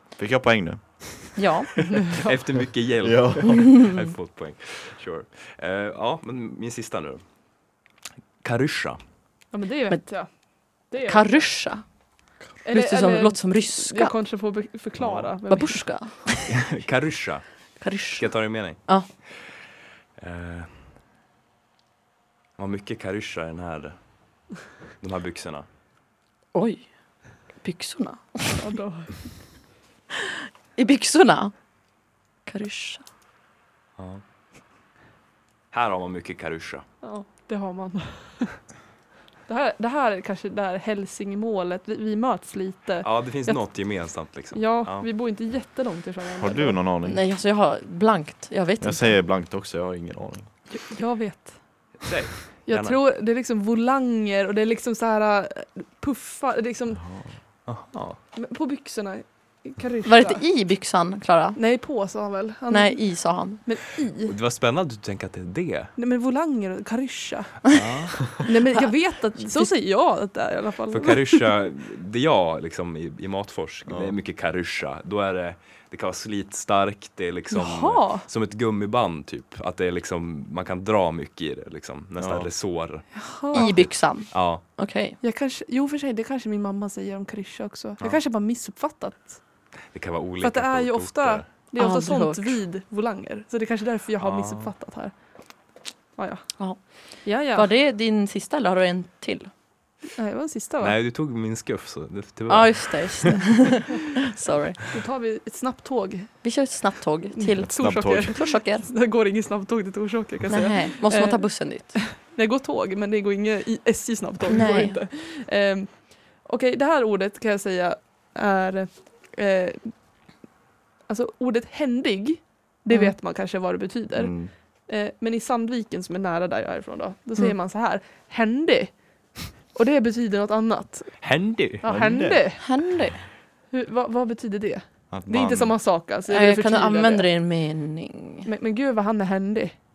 Fick jag poäng nu? Ja. Efter mycket hjälp Ja. har Mm. jag fått poäng. Sure. Eh, ja, men min sista nu. Karyscha. Ja men det vet jag. Det är- Karyscha. Eller- Låter som, eller- låter som Jag ryska. kanske får be- förklara. vem- Babusjka. Karyscha. Ska Karyscha. jag ta det med dig? Ja. Eh, vad mycket Karyscha i den här, de här byxorna. Oj. Byxorna. Ja, då. I byxorna. Karyscha. Ja. Här har man mycket Karyscha. Ja, det har man. Det här, det här är kanske det här hälsingmålet, vi, vi möts lite. Ja, det finns Jag- något gemensamt liksom. Ja, Ja. vi bor inte jättelångt ifrån varandra. Har du någon aning? Nej, alltså jag har blankt. Jag vet Mm. Jag inte. säger blankt också, jag har ingen aning. Jag- Jag vet. Säg. Jag Gärna. tror det är liksom volanger och det är liksom så här äh, puffar, det är liksom Aha. men på byxorna. Karyscha. Var det inte i byxan, Klara? Nej, på sa han väl? Han, Nej, i sa han. Men i? Det var spännande att du tänker att det är det. Nej men volanger och karyscha. Ja. Nej men jag vet att, så säger jag att det är i alla fall. För Karyscha, det jag liksom i, i Matfors, Ja. det är mycket Karyscha. Då är det, det kan vara slitstarkt, det är liksom Jaha. som ett gummiband typ. Att det är liksom, man kan dra mycket i det liksom. Nästan Ja. resår. Jaha. I byxan. Ja. Okej. Jag kanske, jo för sig, det kanske min mamma säger om karyscha också. Ja. Jag kanske bara missuppfattat. Det kan vara olika. För att det är på ju olika ofta- orter. Det är ofta Aldrig sånt hört. vid volanger. Så det är kanske därför jag har Ah. missuppfattat här. Ah, ja. Ja. ja. ja. Var det din sista eller har du en till? Nej, det var den sista va? Nej, du tog min skuff så det, Ja, tyvärr. ah, just det. Just det. Sorry. Då tar vi ett snabbtåg. Vi kör ett snabbtåg till Ett snabbtåg. Torsåker. Det går inget snabbtåg till Torsåker kan jag säga. Nej. Nej, måste man ta Eh, bussen dit? Det går tåg men det går inget i- SJ snabbtåg. Det går Nej. inte. Ehm, Okej, det här ordet kan jag säga är eh, Alltså ordet händig, det Mm. vet man kanske vad det betyder. Mm. Eh, men i Sandviken som är nära där jag är ifrån då, då säger Mm. man så här, händig. Och det betyder något annat. Handy. Ja, Händig. händig. Händer Hur, vad, vad betyder det? Att Det är inte man- samma sak alltså. jag vill det? Kan du förtydliga använda det det. i en mening? Men, men gud vad han är händig.